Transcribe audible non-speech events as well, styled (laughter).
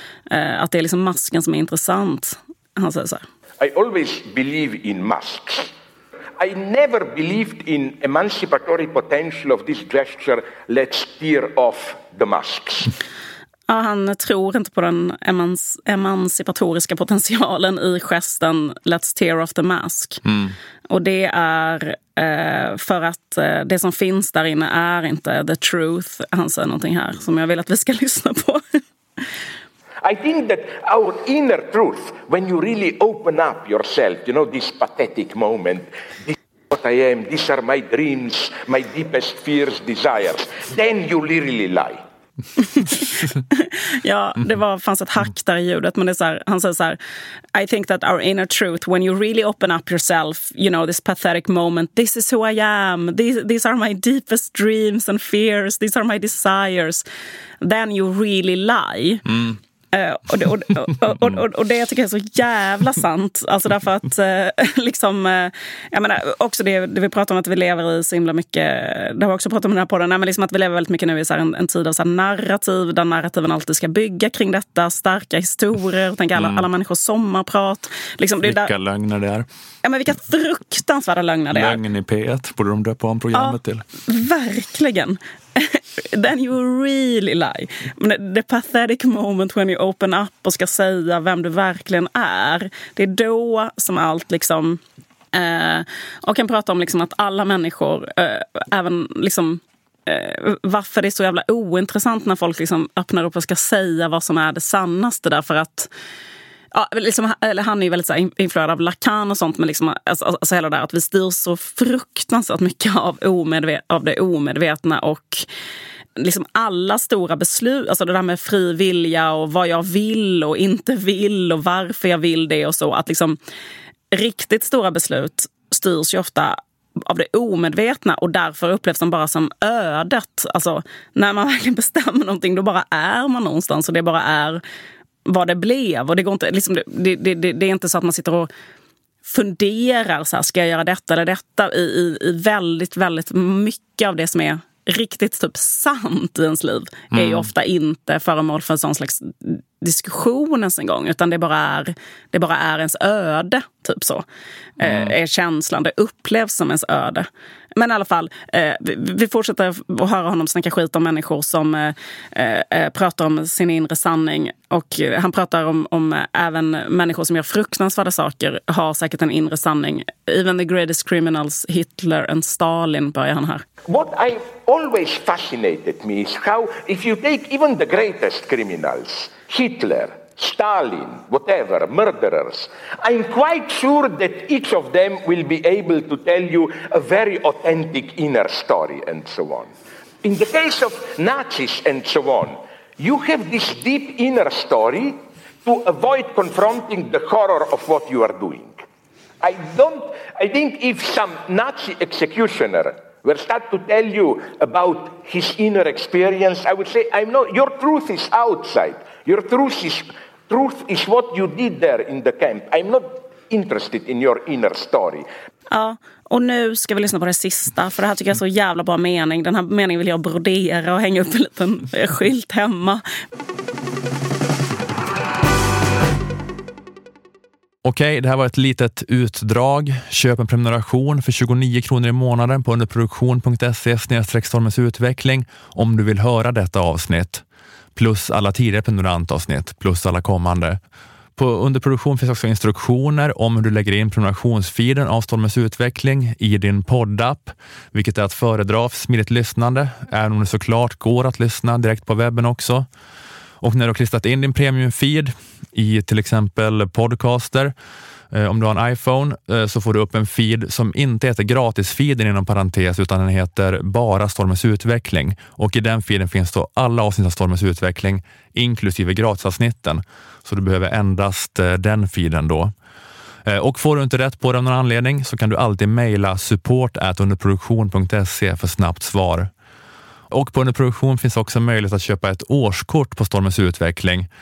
Eh, att det är liksom masken som är intressant. Han säger så här. I always believe in masks. I never believed in emancipatory potential of this gesture. Let's tear off the masks. Ja, han tror inte på den emans emancipatoriska potentialen i gesten Let's tear off the mask. Och det är eh, för att eh, det som finns där inne är inte the truth. Han säger någonting här som jag vill att vi ska (laughs) lyssna på. I think that our inner truth, when you really open up yourself, you know, this pathetic moment, this is what I am, these are my dreams, my deepest fears, desires, then you really lie. (laughs) Ja, det var, fanns ett hack där i ljudet. Men det är så här, han säger så här. I think that our inner truth, when you really open up yourself, you know, this pathetic moment, this is who I am, these, these are my deepest dreams and fears, these are my desires, then you really lie. Eh, och, det, och, och, och, det tycker jag är så jävla sant. Alltså därför att, eh, (laughs) liksom, eh, jag menar, också det, det vi pratar om att vi lever i så himla mycket, det har vi också pratat om i den här podden, nej, men liksom att vi lever väldigt mycket nu i så en, en tid av så narrativ, där narrativen alltid ska bygga kring detta, starka historier, tänk alla, alla människors sommarprat. Liksom, Vilka där, lögner det är. ja, men vilka fruktansvärda lögner det är. Lögn i P1 borde de döpa om programmet till. Verkligen. (laughs) Then you really lie. The pathetic moment when you open up och ska säga vem du verkligen är. Det är då som allt liksom... Eh, och kan prata om liksom att alla människor, eh, även liksom eh, varför det är så jävla ointressant när folk liksom öppnar upp och ska säga vad som är det sannaste. Därför att Ja, liksom, eller han är ju väldigt så här, influerad av Lacan och sånt. Men liksom, alltså, alltså hela det där att vi styrs så fruktansvärt mycket av, omedvet, av det omedvetna. Och liksom alla stora beslut, alltså det där med fri vilja och vad jag vill och inte vill och varför jag vill det och så. Att liksom riktigt stora beslut styrs ju ofta av det omedvetna och därför upplevs de bara som ödet. Alltså, när man (laughs) verkligen bestämmer någonting då bara är man någonstans och det bara är vad det blev. Och det, går inte, liksom, det, det, det, det är inte så att man sitter och funderar, så här, ska jag göra detta eller detta? I, i, i väldigt, väldigt mycket av det som är riktigt typ sant i ens liv är ju ofta inte föremål för en sån slags diskussion ens en gång. Utan det bara är, det bara är ens öde, typ så. Eh, är känslan, det upplevs som ens öde. Men i alla fall, eh, vi, vi fortsätter att höra honom snacka skit om människor som eh, eh, pratar om sin inre sanning. Och eh, han pratar om, om eh, även människor som gör fruktansvärda saker har säkert en inre sanning. Even the greatest criminals, Hitler and Stalin, börjar han här. What I always fascinated me is how, if you take even the greatest criminals, Hitler, Stalin, whatever, murderers, I'm quite sure that each of them will be able to tell you a very authentic inner story and so on. In the case of Nazis and so on, you have this deep inner story to avoid confronting the horror of what you are doing. I don't. I think if some Nazi executioner were start to tell you about his inner experience, I would say, "I'm not. Your truth is outside. Your truth is truth is what you did there in the camp. I'm not interested in your inner story." Ja, och nu ska vi lyssna på det sista, för det här tycker jag är så jävla bra mening. Den här meningen vill jag brodera och hänga upp en liten eh, skylt hemma. Okej, det här var ett litet utdrag. Köp en prenumeration för 29 kronor i månaden på underproduktion.se stormens utveckling om du vill höra detta avsnitt. Plus alla tidigare prenumerantavsnitt, plus alla kommande. På underproduktion finns också instruktioner om hur du lägger in prenumerationsfeeden av Stormens utveckling i din poddapp, vilket är att föredra för smidigt lyssnande, även om det såklart går att lyssna direkt på webben också. Och när du har klistrat in din premiumfeed i till exempel podcaster, Eh, om du har en iPhone, eh, så får du upp en feed som inte heter gratisfeeden inom parentes, utan den heter bara Stormens utveckling. Och i den feeden finns då alla avsnitt av Stormens utveckling, inklusive gratisavsnitten. Så du behöver endast eh, den feeden då. Och får du inte rätt på det av någon anledning så kan du alltid mejla support underproduktion.se för snabbt svar. Och på underproduktion finns också möjlighet att köpa ett årskort på Stormens utveckling.